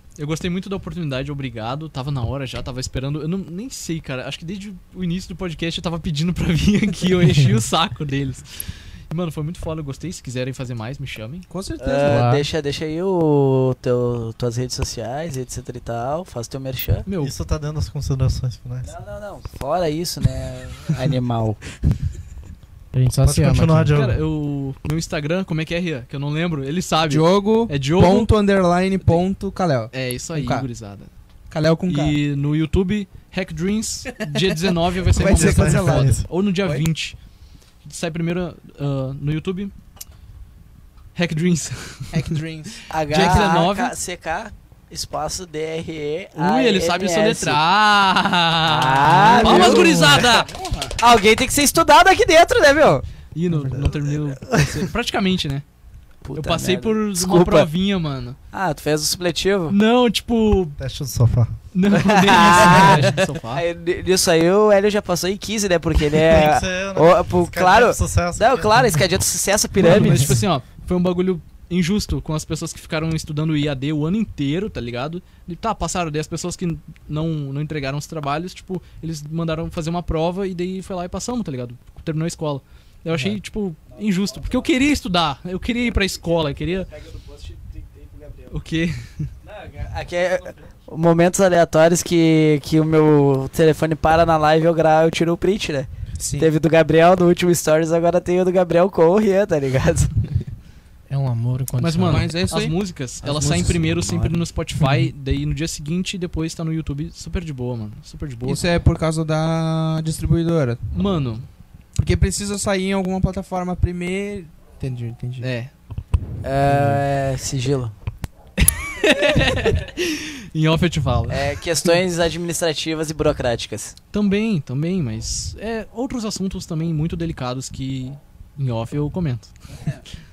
eu gostei muito da oportunidade, obrigado. Tava na hora já, tava esperando. Eu não, nem sei, cara. Acho que desde o início do podcast eu tava pedindo pra vir aqui. Eu enchi o saco deles. E, mano, foi muito foda, eu gostei. Se quiserem fazer mais, me chamem. Com certeza. Ah, Lá. deixa, deixa aí o teu, tuas redes sociais, etc e tal. Faz teu merchan. Meu, Isso tá dentro das considerações finais. Não, não, não. Fora isso, né? Animal. A gente Tá só Pode se ama. continuar, aqui. Diogo. cara, eu, meu Instagram, como é que é, Rian? Que eu não lembro, ele sabe. Diogo. É Diogo. Ponto underline ponto Kalel. É isso aí, Com K. gurizada. Kalel com K. E no YouTube, Hack Dreams, dia 19 vai sair Vai uma ser música cancelado. foda. Ou no dia Oi? 20. Sai primeiro ah, no YouTube. Hack Dreams. Hack Dreams. H-A-K-C-K, espaço D-R-E. Ui, ele sabe AMS. soletrar. Ah, Palmas, meu. gurizada! Alguém tem que ser estudado aqui dentro, né, meu? Ih, não, não terminei. o- Praticamente, né? Puta eu passei merda. por uma Desculpa. provinha, mano. Ah, tu fez o supletivo? Não, tipo. Teste do sofá. Não, nem isso, né? Acho que sofá. Aí, ni- nisso aí o Hélio já passou em 15, né? Porque ele Tem é. que ser, né? Ô, pô, Esse cara claro. teve sucesso. Não, claro, escadinha do sucesso, Mano, mas, pirâmide. tipo assim, ó, foi um bagulho injusto com as pessoas que ficaram estudando IAD o ano inteiro, tá ligado? E tá, passaram, daí as pessoas que não, não entregaram os trabalhos, tipo, eles mandaram fazer uma prova e daí foi lá e passamos, tá ligado? Terminou a escola. Eu É. achei, tipo, injusto, porque eu queria estudar, eu queria ir pra escola, eu queria. O quê? Aqui é momentos aleatórios que, que o meu telefone para na live, eu gravo, eu tiro o print, né? Sim. Teve do Gabriel no último Stories, agora tem o do Gabriel com o Rian, tá ligado? É um amor enquanto. Mas, mano, Mas é isso as aí. músicas, As elas saem músicas, primeiro sempre claro. no Spotify, Uhum. daí no dia seguinte depois tá no YouTube, super de boa, mano. Super de boa. Isso é por causa da distribuidora. Mano, Porque precisa sair em alguma plataforma primeiro. Entendi, entendi. é. É, sigilo. Em off eu te falo. É, questões administrativas e burocráticas. Também, também, mas é outros assuntos também muito delicados que em off eu comento.